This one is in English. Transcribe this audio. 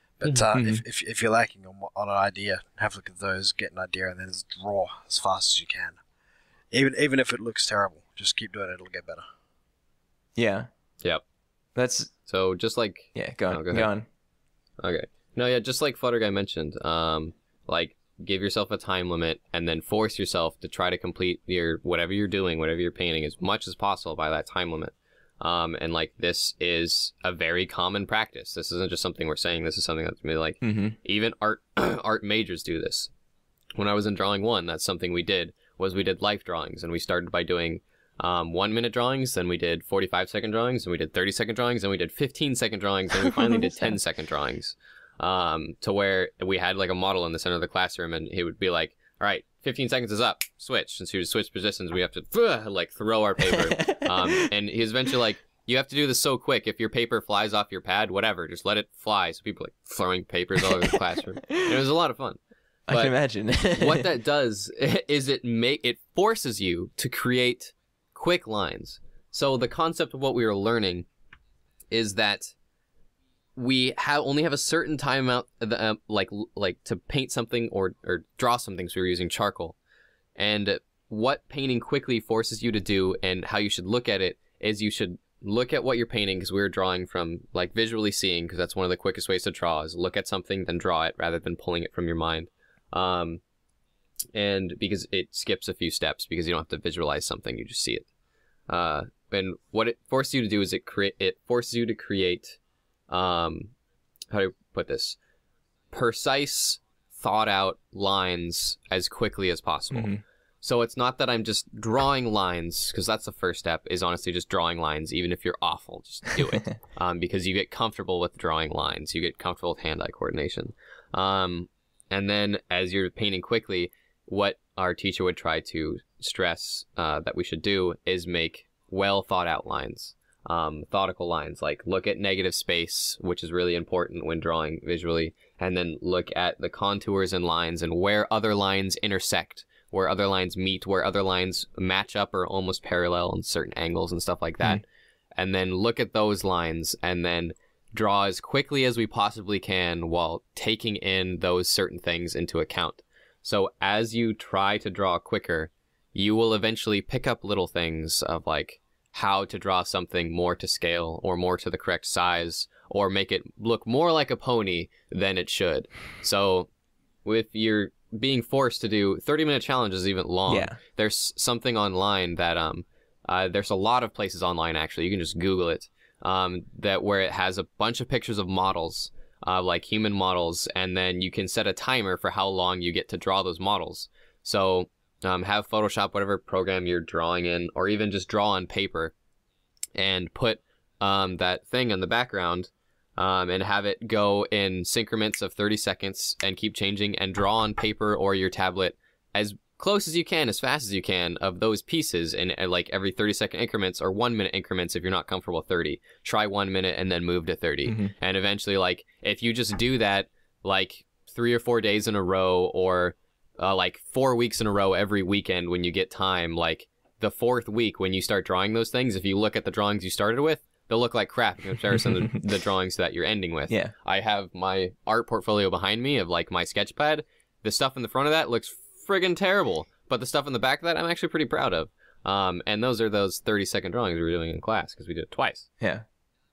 But uh, if, if if you're lacking on on an idea, have a look at those, get an idea, and then just draw as fast as you can. Even even if it looks terrible, just keep doing it; it'll get better. Yeah, Yep. that's So just like yeah. Go on, Oh, go go, ahead. on. Okay. No, yeah, just like Flutterguy mentioned, um, like give yourself a time limit and then force yourself to try to complete your whatever you're doing, whatever you're painting, as much as possible by that time limit. Um, and like this is a very common practice. This isn't just something we're saying. This is something that's really like Mm-hmm. even art art majors do this. When I was in drawing one, that's something we did was we did life drawings, and we started by doing um, one minute drawings, then we did 45 second drawings, and we did 30 second drawings, and we did 15 second drawings, and we finally did 10 second drawings. Um, to where we had like a model in the center of the classroom, and he would be like, all right, 15 seconds is up. Switch. Since you switch positions, we have to like throw our paper. um, and he's eventually like, you have to do this so quick. If your paper flies off your pad, whatever, just let it fly. So people like throwing papers all over the classroom. And it was a lot of fun. I can imagine. what that does is it make it forces you to create quick lines. So the concept of what we were learning is that we have only have a certain time amount, uh, like like to paint something or or draw something. So we were using charcoal, and what painting quickly forces you to do, and how you should look at it is you should look at what you're painting because we are drawing from like visually seeing because that's one of the quickest ways to draw is look at something then draw it rather than pulling it from your mind. Um, and because it skips a few steps because you don't have to visualize something, you just see it. Uh, and what it forces you to do is it create it forces you to create, um, how do I put this, precise, thought out lines as quickly as possible. Mhm. So it's not that I'm just drawing lines because that's the first step. Is honestly just drawing lines, even if you're awful, just do it. um, because you get comfortable with drawing lines, you get comfortable with hand-eye coordination. Um, and then as you're painting quickly, what our teacher would try to stress uh, that we should do is make well thought out lines, um, methodical lines. Like look at negative space, which is really important when drawing visually, and then look at the contours and lines and where other lines intersect, where other lines meet, where other lines match up or almost parallel in certain angles and stuff like that. And then look at those lines and then draw as quickly as we possibly can while taking in those certain things into account. So as you try to draw quicker, you will eventually pick up little things of like how to draw something more to scale or more to the correct size or make it look more like a pony than it should. So with your being forced to do 30 minute challenges even long, Yeah. there's something online that um uh, there's a lot of places online actually. You can just Google it. Um, that where it has a bunch of pictures of models, uh, like human models, and then you can set a timer for how long you get to draw those models. So um, have Photoshop, whatever program you're drawing in, or even just draw on paper, and put um, that thing in the background, um, and have it go in increments of 30 seconds, and keep changing, and draw on paper or your tablet as close as you can, as fast as you can, of those pieces in uh, like every 30 second increments or one minute increments if you're not comfortable with 30. Try one minute and then move to 30. Mhm. And eventually, like, if you just do that, like, three or four days in a row or uh, like four weeks in a row every weekend when you get time, like, the fourth week when you start drawing those things, if you look at the drawings you started with, they'll look like crap in comparison to the drawings that you're ending with. Yeah. I have my art portfolio behind me of like my sketchpad. The stuff in the front of that looks friggin' terrible, but the stuff in the back of that I'm actually pretty proud of. Um, and those are those 30 second drawings we were doing in class because we did it twice. Yeah.